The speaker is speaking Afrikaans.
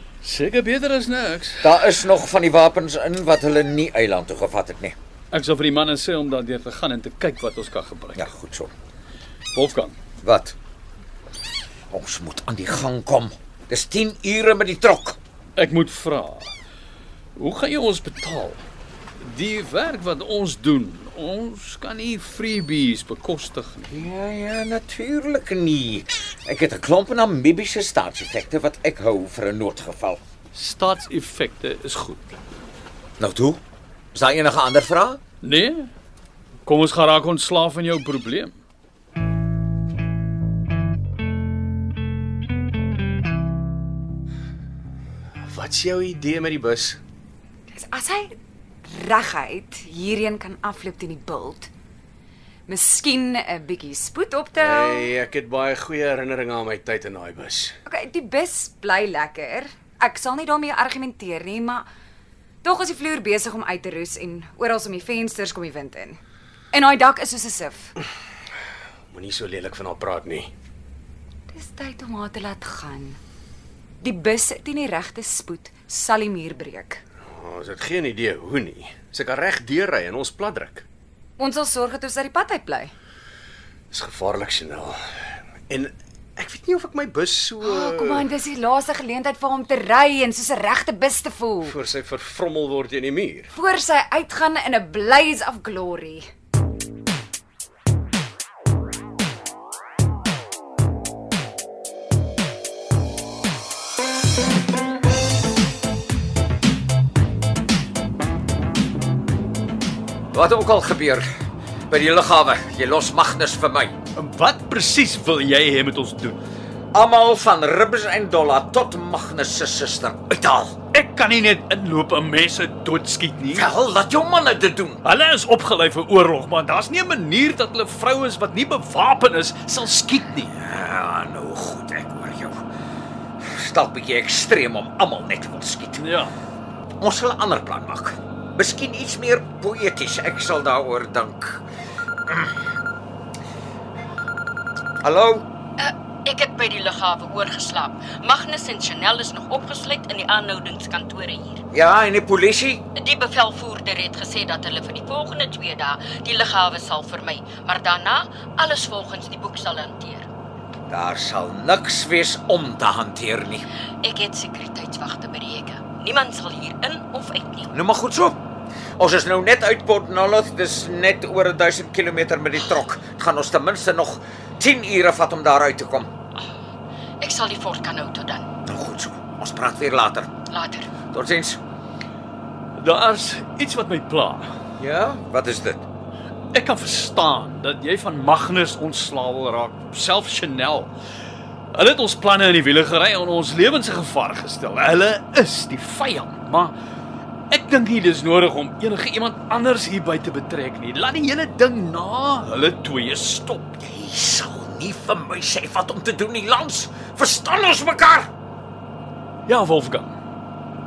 Seker beter as niks. Daar is nog van die wapens in wat hulle nie eiland toe gevat het nie. Ek sal vir die manne sê om daardeur te gaan en te kyk wat ons kan gebruik. Ja, goed so. Wolfgang, Wat? Ons moet aan die gang kom. Dis 10 ure met die trok. ek moet vra. Hoe gaan jy ons betaal? Die werk wat ons doen, ons kan nie freebies bekostig nie. Ja ja, natuurlik nie. Ek het 'n klomp Namibiese staatseffekte wat ek hou vir 'n noodgeval. Staatseffekte is goed. Nou toe. Is daar enige ander vrae? Nee. Kom ons gaan raak ontslaaf van jou probleem. Wat's jou idee met die bus? Ja. Dis as hy reguit hierheen kan afloop teen die bult. Miskien 'n bietjie spoed optel. Hey, ek het baie goeie herinneringe aan my tyd in daai bus. Okay, die bus bly lekker. Ek sal nie daarmee argumenteer nie, maar tog is die vloer besig om uit te roes en oral om die vensters kom die wind in. En daai dak is soos 'n sif. Moenie so lelik van haar praat nie. Dis tyd om haar te laat gaan. Die bus teen die regte spoed sal die muur breek. Oh, Ons het geen idee hoe nie. Sy kan reg deurry en ons platdruk. Ons sal sorg dat ons uit die pad uit bly. Dis gevaarlik, Chanel. En ek weet nie of ek my bus so Oh, kom aan, dis die laaste geleentheid vir hom te ry en soos 'n regte bus te voel. voor sy verfrommel word teen die muur. Voor sy uitgaan in 'n blaze of glory. Wat ook al gebeur by die lughawe, jy los Magnus vir my. Wat presies wil jy hê moet ons doen? Almal van Ribbes en Dollar tot Magnus se suster uithaal. Ek kan nie net inloop en mense doodskiet nie. Wel, laat jou manne dit doen. Hulle is opgelei vir oorlog, maar daar's nie 'n manier dat hulle vrouens wat nie bewapen is, sal skiet nie. Ja, nou goed, ek hoor jou. Stap bietjie ekstreem om almal net te wil skiet. Ja. Ons sal 'n ander plan maak. Miskien iets meer poëties. Ek sal daaroor dink. Hallo, Uh, ek het by die lughawe oorgeslaap. Magnus en Chanel is nog opgesluit in die aanhoudingskantore hier. ja, en die polisie? Die bevelvoerder het gesê dat hulle vir die volgende 2 dae die lughawe sal vermy, maar daarna alles volgens die boek sal hanteer. Daar sal niks wees om te hanteer nie. Ek het sekuriteitswagte by die hekke. Niemand sal hier in of uit nie. Nou maar goed so. Ons is nou net uit Port Nolloth, dis net oor 1000 km met die trok. Dit gaan ons ten minste nog 10 ure vat om daar uit te kom. Ek sal die fort kan hou tot dan. Nou goed so. Ons praat weer later. Later. Totsiens. Daar's iets wat my pla. Ja, wat is dit? Ek kan verstaan dat jy van Magnus ontslaaw wil raak, self Chanel. Hulle het ons planne in die wiele gery en ons lewens in gevaar gestel. Hulle is die vyand, maar ek dink nie dis nodig om enige iemand anders hierby te betrek nie. Laat die hele ding na hulle twee stop. Jy sal nie vir my sê wat om te doen nie, Lans. Verstaan ons mekaar? Ja, Wolfgang.